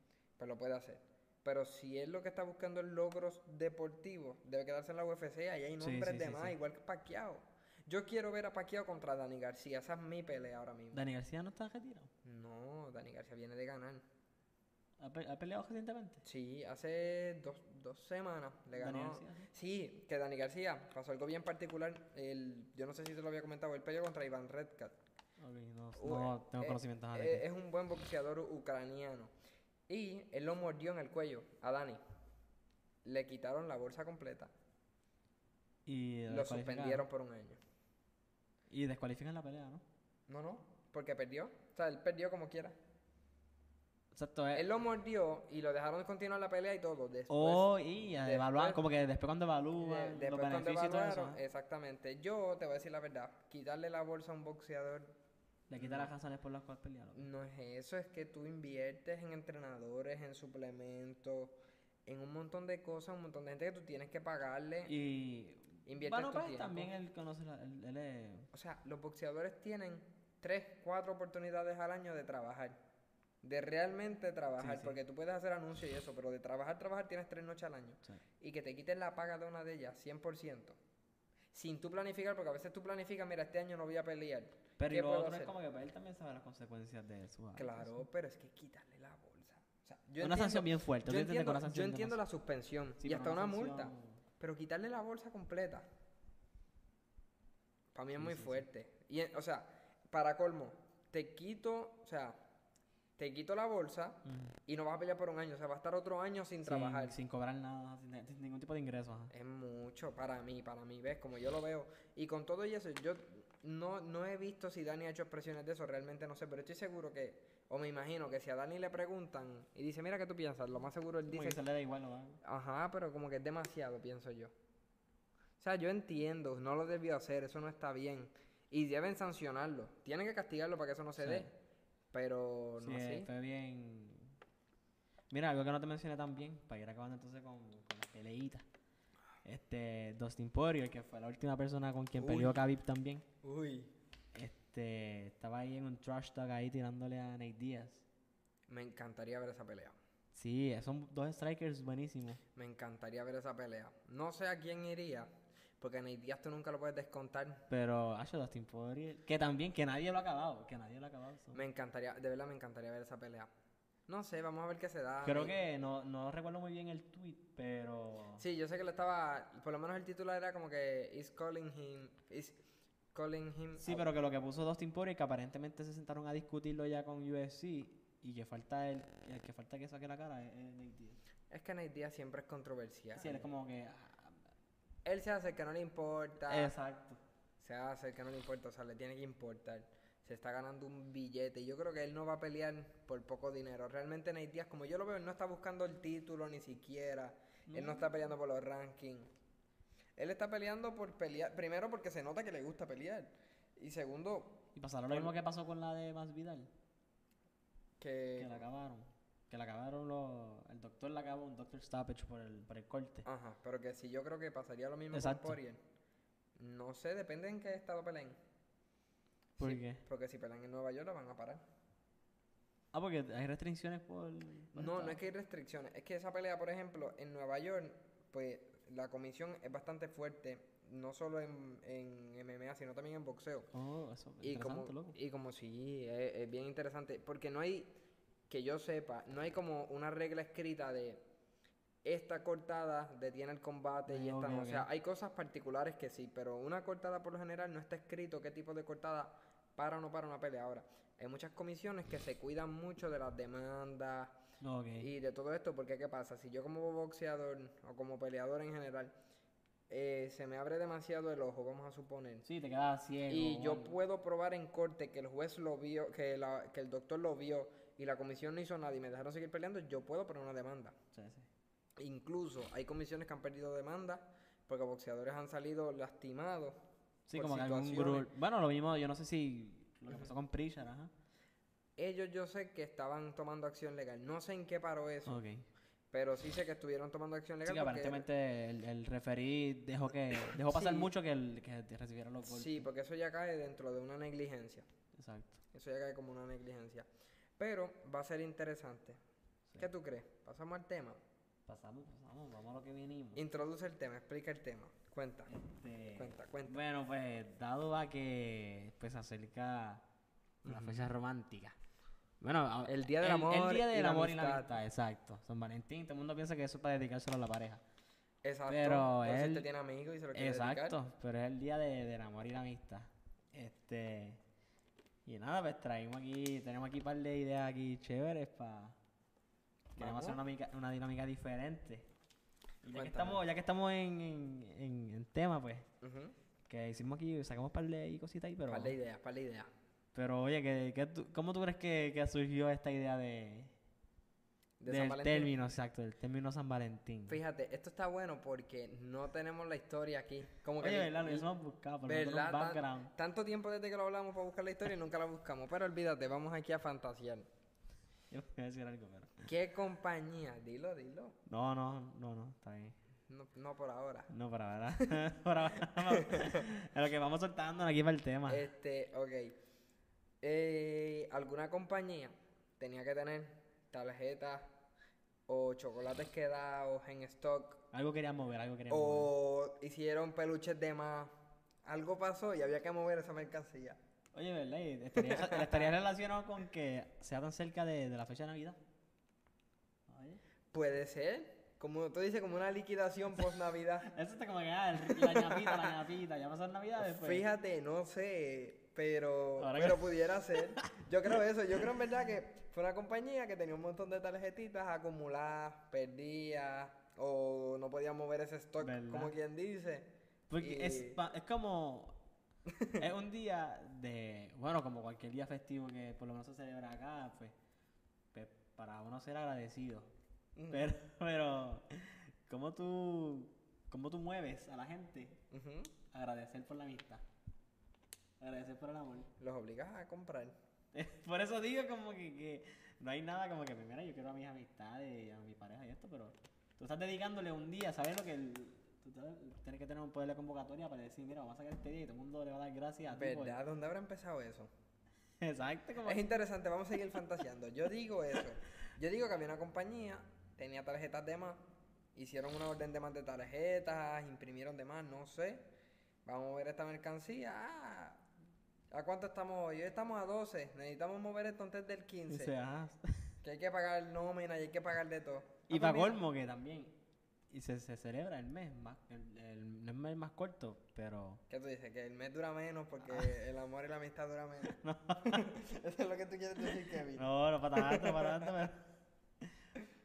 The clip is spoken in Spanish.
pues lo puede hacer. Pero si él lo que está buscando es logros deportivos, debe quedarse en la UFC. Ahí hay Sí, nombres sí, de sí, más, sí. igual que Pacquiao. Yo quiero ver a Pacquiao contra Dani García. Esa es mi pelea ahora mismo. Dani García no está retirado. no, Dani García viene de ganar. ¿Ha, pe- ha peleado recientemente? Sí, hace dos, dos semanas le Dani ganó. García, Sí, que Dani García pasó algo bien particular. El, yo no sé si te lo había comentado, él peleó contra Iván Redcat. Ok, no, Uh, no tengo eh, conocimientos Eh, de es un buen boxeador u- ucraniano. Y él lo mordió en el cuello a Dani. Le quitaron la bolsa completa. Y Lo descualificaron. suspendieron por un año. Y descualifican la pelea, ¿no? No, no, porque perdió. O sea, él perdió como quiera. Exacto. eh. Él lo mordió y lo dejaron continuar la pelea y todo. Después, oh, y después- evaluar, como que después cuando eh, evalúan los después cuando beneficios y todo eso. evaluaron, ¿eh? exactamente. Yo te voy a decir la verdad. Quitarle la bolsa a un boxeador Le quitan las razones por las cuales pelearon. eh, No es eso, es que tú inviertes en entrenadores, en suplementos, en un montón de cosas, un montón de gente que tú tienes que pagarle. Y. Inviertes bueno, tu pues tiempo. también él conoce. la- él, él es- O sea, los boxeadores tienen tres, cuatro oportunidades al año de trabajar. De realmente trabajar, sí. porque tú puedes hacer anuncios y eso, pero de trabajar, trabajar tienes tres noches al año. Sí. Y que te quiten la paga de una de ellas, 100%. Sin tú planificar, porque a veces tú planificas, mira, este año no voy a pelear. Pero ¿Qué y lo puedo otro es hacer? como que para él también sabe las consecuencias de su acto, Claro, sí. pero es que quitarle la bolsa. O sea, yo una entiendo- sanción bien fuerte. Yo tú entiendes que entiendo, una yo sanción entiendo la demasiado- suspensión Sí, y pero hasta una, sanción- multa, pero quitarle la bolsa completa, para mí es Sí, muy sí, sí. fuerte. Y, eh, o sea, para colmo, te quito, o sea, te quito la bolsa Ujú. y no vas a pelear por un año, o sea, vas a estar otro año sin Sin- trabajar. Sin, cobrar nada, sin, sin ningún tipo de ingreso. ajá. Es mucho para mí, para mí, ves, como yo lo veo. Y con todo y eso, yo no, no he visto si Dani ha hecho expresiones de eso, realmente no sé, pero estoy seguro que, o me imagino que si a Dani le preguntan y dice, mira, ¿qué tú piensas? Lo más seguro él Como dice que se le da igual, ¿no? Ajá, pero como que es demasiado, pienso yo. O sea, yo entiendo, no lo debió hacer, eso no está bien. Y deben sancionarlo. Tienen que castigarlo para que eso no se Sí. dé. Pero no Sí, así. fue bien. Mira, algo que no te mencioné también, para ir acabando entonces con, con las peleitas. Este, Dustin Poirier, que fue la última persona con quien Uy. peleó Khabib también. Uy. Este, estaba ahí en un trash talk ahí tirándole a Nate Diaz. Me encantaría ver esa pelea. Sí, son dos strikers buenísimos. Me encantaría ver esa pelea. No sé a quién iría, porque Nate Díaz tú nunca lo puedes descontar. Pero, hacho, Dustin Poirier, que también, que nadie lo ha acabado, que nadie lo ha acabado. so. Me encantaría, de verdad me encantaría ver esa pelea. No sé, vamos a ver qué se da. Creo Nate- que no, no recuerdo muy bien el tweet, pero... Sí, yo sé que lo estaba, por lo menos el título era como que is calling him, is calling him Sí, out". pero que lo que puso Dustin Poirier, que aparentemente se sentaron a discutirlo ya con UFC y que falta el, el que falta que saque la cara es, es Nate Diaz. Es que Nate Diaz siempre es controversial. Sí, él es como que... ah, Él se hace el que no le importa. Exacto. Se hace el que no le importa, o sea, le tiene que importar. Se está ganando un billete. Yo creo que él no va a pelear por poco dinero. Realmente Nate Diaz, como yo lo veo, él no está buscando el título ni siquiera. Él no está peleando por los rankings. Él está peleando por pelear. Primero porque se nota que le gusta pelear. Y segundo, Y pasará lo mismo que pasó con la de Masvidal, que que... la acabaron. Que la acabaron los... El doctor la acabó, un doctor stoppage por el, por el corte. Ajá, pero que si yo creo que pasaría lo mismo Exacto. con Poirier. No sé, depende en qué estado peleen. ¿Por Sí, qué? Porque si pelean en Nueva York, la van a parar. Ah, porque hay restricciones por... por No, no estado. es que hay restricciones. Es que esa pelea, por ejemplo, en Nueva York, pues la comisión es bastante fuerte, no solo en, en MMA, sino también en boxeo. Oh, eso Y como, interesante, loco. y como sí, es, es bien interesante, porque no hay, que yo sepa, no hay como una regla escrita de esta cortada detiene el combate y Ah, esta ok, no. O sea, ok. hay cosas particulares que sí, pero una cortada por lo general no está escrito qué tipo de cortada para o no para una pelea. Ahora, hay muchas comisiones que se cuidan mucho de las demandas, No, ok. y de todo esto, porque ¿qué pasa? Si yo como boxeador o como peleador en general, eh, se me abre demasiado el ojo, vamos a suponer. Sí, te quedas ciego. Y o yo algo. puedo probar en corte que el juez lo vio, que, la- que el doctor lo vio y la comisión no hizo nada y me dejaron seguir peleando, yo puedo poner una demanda. Sí, sí. Incluso hay comisiones que han perdido demandas porque boxeadores han salido lastimados. Sí, por como que algún situaciones. gru- Bueno, lo mismo, yo no sé si lo que pasó con Pritchard, ajá. Ellos yo sé que estaban tomando acción legal. No sé en qué paró eso, Ok. pero sí sé que estuvieron tomando acción legal. Ah. Sí, que porque- aparentemente el, el referí dejó que dejó pasar Sí. mucho que, el, que te recibieron los golpes. Sí, porque eso ya cae dentro de una negligencia. Exacto. Eso ya cae como una negligencia. Pero va a ser interesante. Sí. ¿Qué tú crees? Pasamos al tema. Pasamos, pasamos, vamos a lo que vinimos. Introduce el tema, explica el tema. Cuenta, Este, cuenta, cuenta. Bueno, pues dado a que pues se acerca la fecha romántica. Bueno, a- El Día del Amor el día y del la amor y la Amistad. amistad, exacto. San Valentín, todo el mundo piensa que eso es para dedicárselo a la pareja. Exacto. pero Entonces él- usted tiene amigos y se lo quiere dedicar. Exacto, pero es el día de- del amor y la amistad. Este. Y nada, pues traímos aquí, tenemos aquí un par de ideas aquí chéveres para. Vamos. Queremos hacer una, mica- una dinámica diferente. Y Ya Cuéntame. que, estamos, ya que estamos en, en- en- en tema, pues, Ujú. que hicimos aquí, sacamos par de ahí cositas ahí, pero. Par de ideas, par de ideas. Pero oye, que, que tú- ¿cómo tú crees que, que surgió esta idea de, De San del Valentín. término, exacto, del término San Valentín? Fíjate, esto está bueno porque no tenemos la historia aquí. Como que Oye, ni- ¿verdad? Lo ni- hemos buscado, pero no ¿verdad? tenemos Tan- background. tanto tiempo desde que lo hablamos para buscar la historia y nunca la buscamos. Pero olvídate, vamos aquí a fantasear. Yo voy a decir algo, pero. ¿Qué compañía? Dilo, dilo. No, no, no, no, está bien. No, no por ahora. No, para ahora. para ahora. vamos- a lo que vamos Eh. soltando aquí para el tema. Este, ok. Eh, ¿Alguna compañía tenía que tener tarjetas o chocolates quedados en stock Algo querían mover, algo querían mover. o hicieron peluches de más. Algo pasó y había que mover esa mercancía. Oye, ¿verdad? Y Estaría, estaría relacionado con que sea tan cerca de, de la fecha de Navidad. Oye. Puede ser, como tú dices, como una liquidación post Navidad. Eso está como que, ah, el- la ñapita, la ñapita, ya pasó Navidad después. Fíjate, no sé, pero, pues. Ahora pero que- pudiera ser. Yo creo eso, yo creo en verdad que fue una compañía que tenía un montón de tarjetitas acumuladas, perdidas, o no podía mover ese stock, ¿Verdad? como quien dice. Porque es, Y- pa- es como. es un día de. Bueno, como cualquier día festivo que por lo menos se celebra acá, pues. pues, para uno ser agradecido. Mm. Pero, pero. ¿Cómo tú. ¿Cómo tú mueves a la gente? Ujú. Agradecer por la amistad. Agradecer por el amor. Los obligas a comprar. por eso digo, como que, que No hay nada como que primero yo quiero a mis amistades, y a mi pareja y esto, pero. Tú estás dedicándole un día, ¿sabes lo que.? el- tú sabes, tienes que tener un poder de convocatoria para decir, mira, vamos a sacar este día y todo el mundo le va a dar gracias a ti. por- ¿Verdad? ¿Dónde habrá empezado eso? Exacto, como Es interesante, vamos a seguir fantaseando. Yo digo eso. Yo digo que había una compañía, tenía tarjetas de más, hicieron una orden de más de tarjetas, imprimieron de más, no sé. Vamos a ver esta mercancía. Ah, ¿A cuánto estamos hoy? Hoy estamos a 12. Necesitamos mover esto antes del 15. dice, ajá. Que hay que pagar nómina y hay que pagar de todo. Y Ah, para pues mira, colmo que también. Y se, se celebra el mes más, el, el- no es el mes más corto, pero ¿Qué tú dices? Que el mes dura menos porque el amor y la amistad dura menos. Ah. No. eso es lo que tú quieres decir, Kevin. no, no para tanto, para tanto, pero,